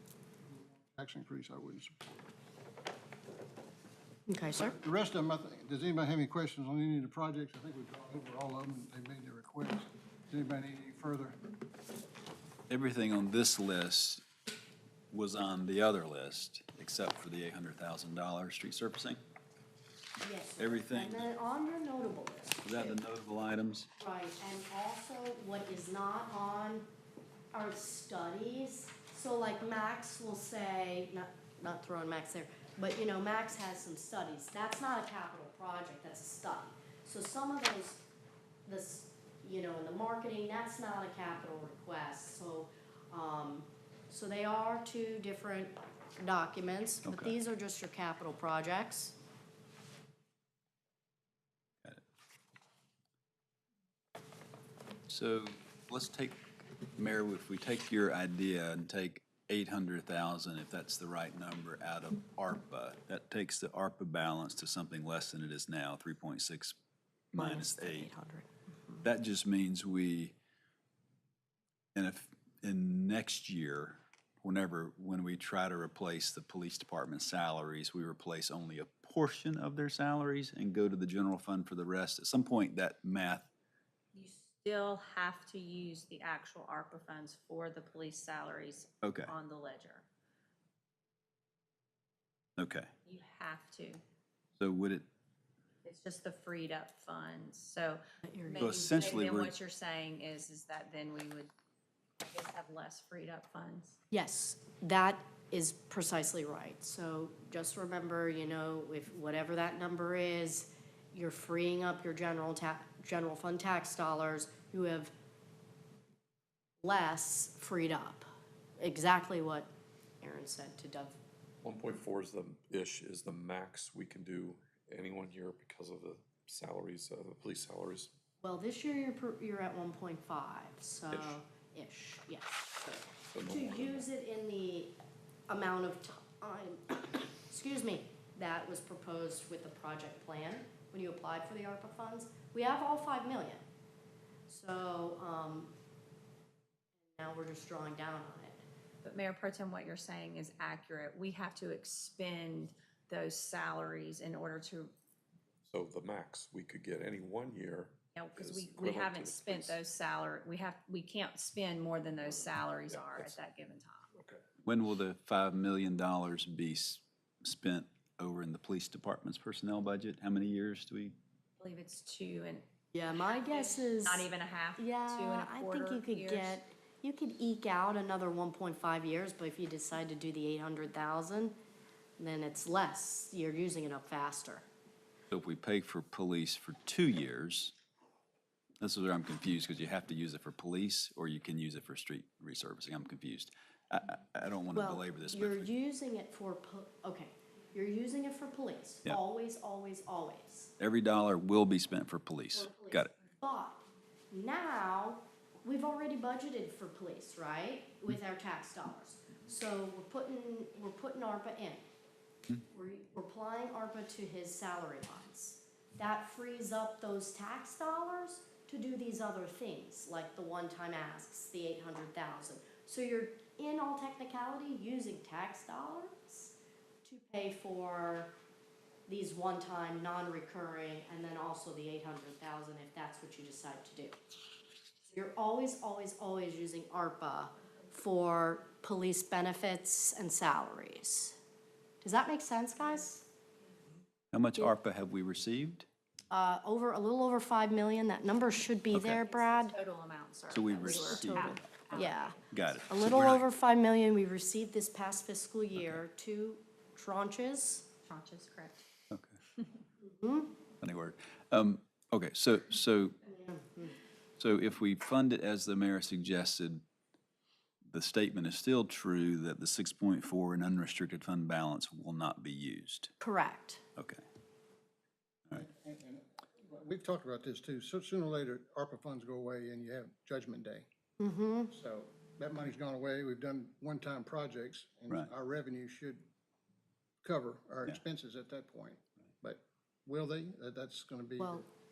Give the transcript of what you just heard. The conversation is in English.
tax increase, I wouldn't support. Okay, sir. The rest of them, I think, does anybody have any questions on any of the projects? I think we've gone over all of them, they made their requests. Does anybody need any further? Everything on this list was on the other list, except for the eight hundred thousand dollar street surfacing. Yes. Everything. And then on your notable list, Was that the notable items? right, and also what is not on are studies. So like Max will say, not, not throwing Max there, but you know, Max has some studies. That's not a capital project, that's a study. So some of those, this, you know, in the marketing, that's not a capital request, so, um, so they are two different documents, but Okay. these are just your capital projects. So let's take, Mayor, if we take your idea and take eight hundred thousand, if that's the right number, out of ARPA, that takes the ARPA balance to something less than it is now, three point six minus eight. That just means we, and if, in next year, whenever, when we try to replace the police department salaries, we replace only a portion of their salaries and go to the general fund for the rest. At some point, that math You still have to use the actual ARPA funds for the police salaries Okay. on the ledger. Okay, You have to. so would it, It's just the freed up funds, so. maybe- So essentially, Then we're- what you're saying is, is that then we would just have less freed up funds? Yes, that is precisely right. So just remember, you know, if whatever that number is, you're freeing up your general ta, general fund tax dollars, you have less freed up. Exactly what Aaron said to Dove. One point four is the, ish, is the max we can do any one year because of the salaries, uh, the police salaries. Well, this year you're, per- you're at one point five, so, ish, yes. So no To more than that. use it in the amount of time, excuse me, that was proposed with the project plan when you applied for the ARPA funds, we have all five million. So, um, now we're just drawing down on it. But Mayor Pro Tem, what you're saying is accurate. We have to expend those salaries in order to, So the max we could get any one year. you know, because is we, we equivalent to haven't the spent police. those salary, we have, we can't spend more than those salaries are at that given time. Okay. when will the five million dollars be s- spent over in the police department's personnel budget? How many years do we? I believe it's two and, Yeah, my guess is. not even a half, two and Yeah, a I quarter think you could years. get, you could eke out another one point five years, but if you decide to do the eight hundred thousand, then it's less, you're using it up faster. So if we pay for police for two years, this is where I'm confused, because you have to use it for police, or you can use it for street resurfacing. I'm confused. I, I, I don't want to Well, belabor this, but You're if we- using it for, po- okay, you're using it for police, Yeah. always, always, always. every dollar will be spent for police. for Got it. police. But now, we've already budgeted for police, right, with our tax dollars. So we're putting, we're putting ARPA in. We're, we're applying ARPA to his salary lines. That frees up those tax dollars to do these other things, like the one-time asks, the eight hundred thousand. So you're, in all technicality, using tax dollars to pay for these one-time, non-recurring, and then also the eight hundred thousand, if that's what you decide to do. You're always, always, always using ARPA for police benefits and salaries. Does that make sense, guys? How much ARPA have we received? Uh, over, a little over five million, that number should be there, Brad, Total amount, sir. So we that were received- out- out. yeah. Got it. A So little we're not- over five million we received this past fiscal year, two tranches. Tranches, correct. Okay. Funny word. Um, okay, so, so, so if we fund it as the mayor suggested, the statement is still true that the six point four in unrestricted fund balance will not be used. Correct. Okay. We've talked about this too, so sooner or later, ARPA funds go away and you have Judgment Day. So that money's gone away, we've done one-time projects, and Right. our revenue should cover our expenses at that point. But will they? That- That's gonna be, the- Well,